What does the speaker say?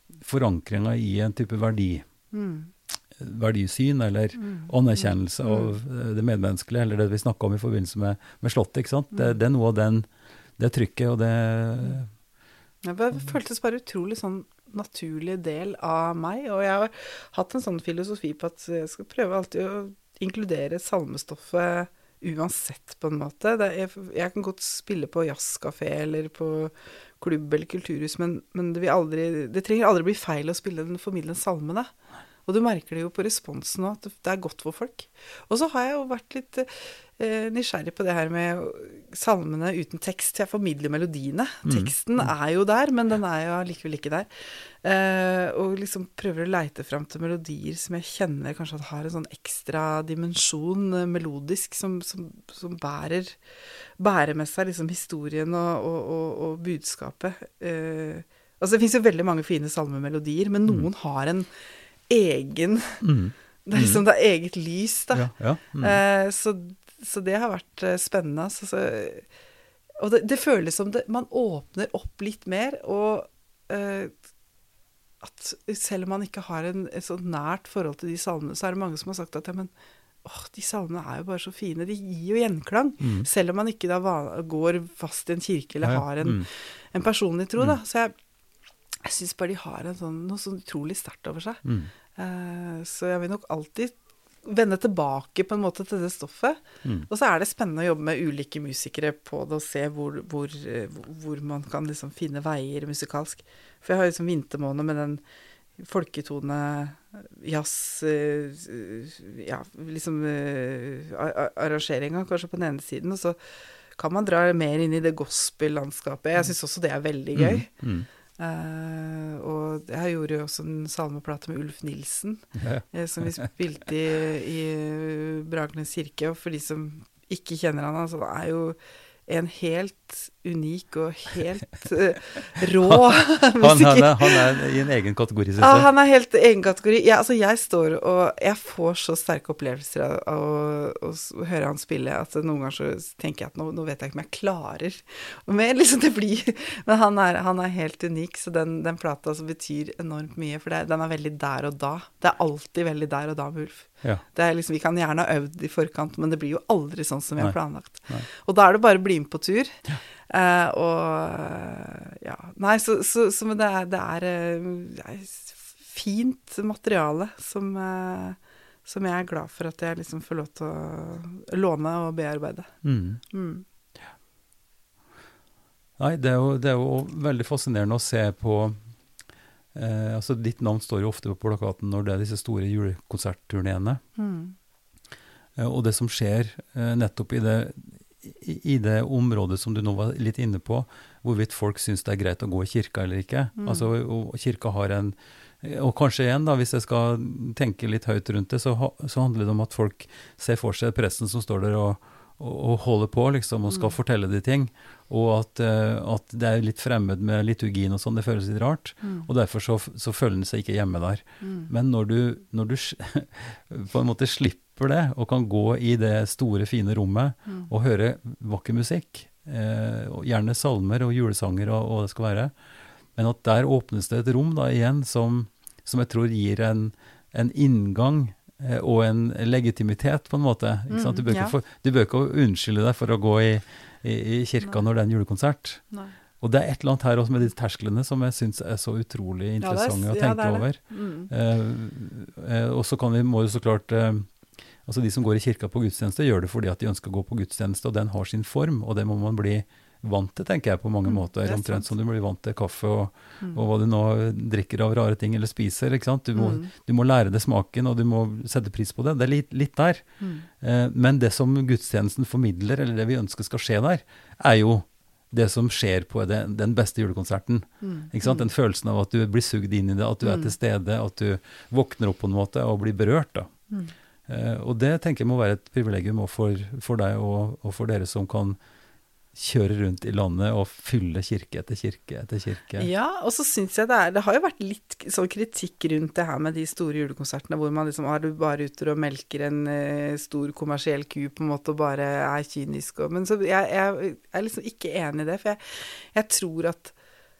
forankringa i en type verdi, Mm. verdisyn eller Mm. anerkjennelse Mm. av eh, det medmenneskelige, eller det vi snakka om i forbindelse med, med Slottet. ikke sant? Det, Mm. det er noe av den, det trykket og det Det føltes bare utrolig sånn naturlig del av meg. Og jeg har hatt en sånn filosofi på at jeg skal prøve alltid å inkludere salmestoffet uansett, på en måte. Det er, jeg kan godt spille på jazzkafé eller på klubb eller kulturhus, men, men det, aldri, det trenger aldri bli feil å spille den formidlende salmene. Og du merker det jo på responsen òg, at det er godt for folk. Og så har jeg jo vært litt nysgjerrig på det her med salmene uten tekst. Jeg formidler melodiene. Mm. Teksten er jo der, men den er jo allikevel ikke der. Eh, og liksom prøver å leite fram til melodier som jeg kjenner kanskje at har en sånn ekstra dimensjon eh, melodisk, som, som, som bærer, bærer med seg liksom historien og, og, og, og budskapet. Eh, altså Det fins jo veldig mange fine salmemelodier, men noen har en egen mm, Det er liksom det er eget lys, da. ja, ja, mm, Eh, så, så det har vært eh, spennende. Så, så, og det, det føles som det, man åpner opp litt mer, og eh, at selv om man ikke har en, et så nært forhold til de salmene, så er det mange som har sagt at ja, men åh, de salmene er jo bare så fine. De gir jo gjenklang. mm. Selv om man ikke da går fast i en kirke eller har en, mm. en personlig tro, da. Så jeg, jeg syns bare de har en sånn, noe sånn utrolig sterkt over seg. Mm. Eh, Så jeg vil nok alltid vende tilbake på en måte til det stoffet. Mm. Og så er det spennende å jobbe med ulike musikere på det, og se hvor, hvor, eh, hvor man kan liksom finne veier musikalsk. For jeg har liksom vintermåned med den folketone, jazz eh, Ja, liksom uh, arrangeringa kanskje på den ene siden, og så kan man dra mer inn i det gospel-landskapet. Jeg syns også det er veldig gøy. Mm. Mm. Eh, og jeg gjorde jo også en salmeplate med Ulf Nilsen, Ja, uh, som vi spilte i, i Bragernes kirke. Og for de som ikke kjenner han, altså, det er jo en helt unik og helt uh, rå Han, han, er, han er i en egen kategori, syns Ja, jeg. han er helt egen kategori. Jeg, altså, jeg står og Jeg får så sterke opplevelser av, av å, å høre han spille at noen ganger så tenker jeg at nå, nå vet jeg ikke om jeg klarer mer. Liksom det blir Men han er, han er helt unik, så den, den plata altså betyr enormt mye. For det, den er veldig der og da. Det er alltid veldig der og da med Ulf. Ja. Det er liksom, vi kan gjerne ha øvd i forkant, men det blir jo aldri sånn som vi har planlagt. Nei. Og da er det bare å bli med på tur. Eh, og ja. Nei, så, så, så men det er, det er, eh, det er fint materiale som, uh, som jeg er glad for at jeg liksom får lov til å låne og bearbeide. Mm. Mm. Nei, det er, jo, det er jo veldig fascinerende å se på eh, altså Ditt navn står jo ofte på plakaten når det er disse store julekonsertturneene. Mm. Eh, og det som skjer eh, nettopp i det, i, i det området som du nå var litt inne på, hvorvidt folk syns det er greit å gå i kirka eller ikke. Mm. Altså, og kirka har en Og kanskje igjen, da, hvis jeg skal tenke litt høyt rundt det, så, ha, så handler det om at folk ser for seg presten som står der og, og, holder på, liksom, og skal Mm. fortelle de ting. Og at, eh, at det er litt fremmed med liturgien og sånn, det føles litt rart. Mm. Og derfor så, så føler en seg ikke hjemme der. Mm. Men når du, når du på en måte slipper det, og kan gå i det store, fine rommet Mm. og høre vakker musikk, eh, og gjerne salmer og julesanger og hva det skal være, men at der åpnes det et rom da igjen som, som jeg tror gir en, en inngang og en legitimitet, på en måte. Du, bør Mm, ikke ja. få, du bør ikke unnskylde deg for å gå i, i, i kirka når det er en julekonsert. Nei. Og det er et eller annet her også med de tersklene som jeg syns er så utrolig Ja, er- interessante å ja, tenke det. over. Mm. Eh, eh, og så kan vi, må jo så klart eh, Altså De som går i kirka på gudstjeneste, gjør det fordi at de ønsker å gå på gudstjeneste, og den har sin form, og det må man bli vant til, tenker jeg, på mange Mm, måter. er Omtrent sant. som du blir vant til kaffe og, Mm. og hva du nå drikker av rare ting eller spiser. ikke sant? Du må, Mm. du må lære det smaken, og du må sette pris på det. Det er litt, litt der. Mm. Eh, men det som gudstjenesten formidler, eller det vi ønsker skal skje der, er jo det som skjer på det, den beste julekonserten. Mm. Ikke sant? Den følelsen av at du blir sugd inn i det, at du er Mm. til stede, at du våkner opp på en måte og blir berørt. da. Mm. Eh, og det tenker jeg må være et privilegium også for, for deg og, og for dere som kan kjøre rundt i landet og fylle kirke etter kirke etter kirke. Ja, og så syns jeg det er Det har jo vært litt sånn kritikk rundt det her med de store julekonsertene hvor man liksom er du bare ute og melker en uh, stor kommersiell ku på en måte og bare er kynisk og Men så jeg, jeg er liksom ikke enig i det, for jeg, jeg tror at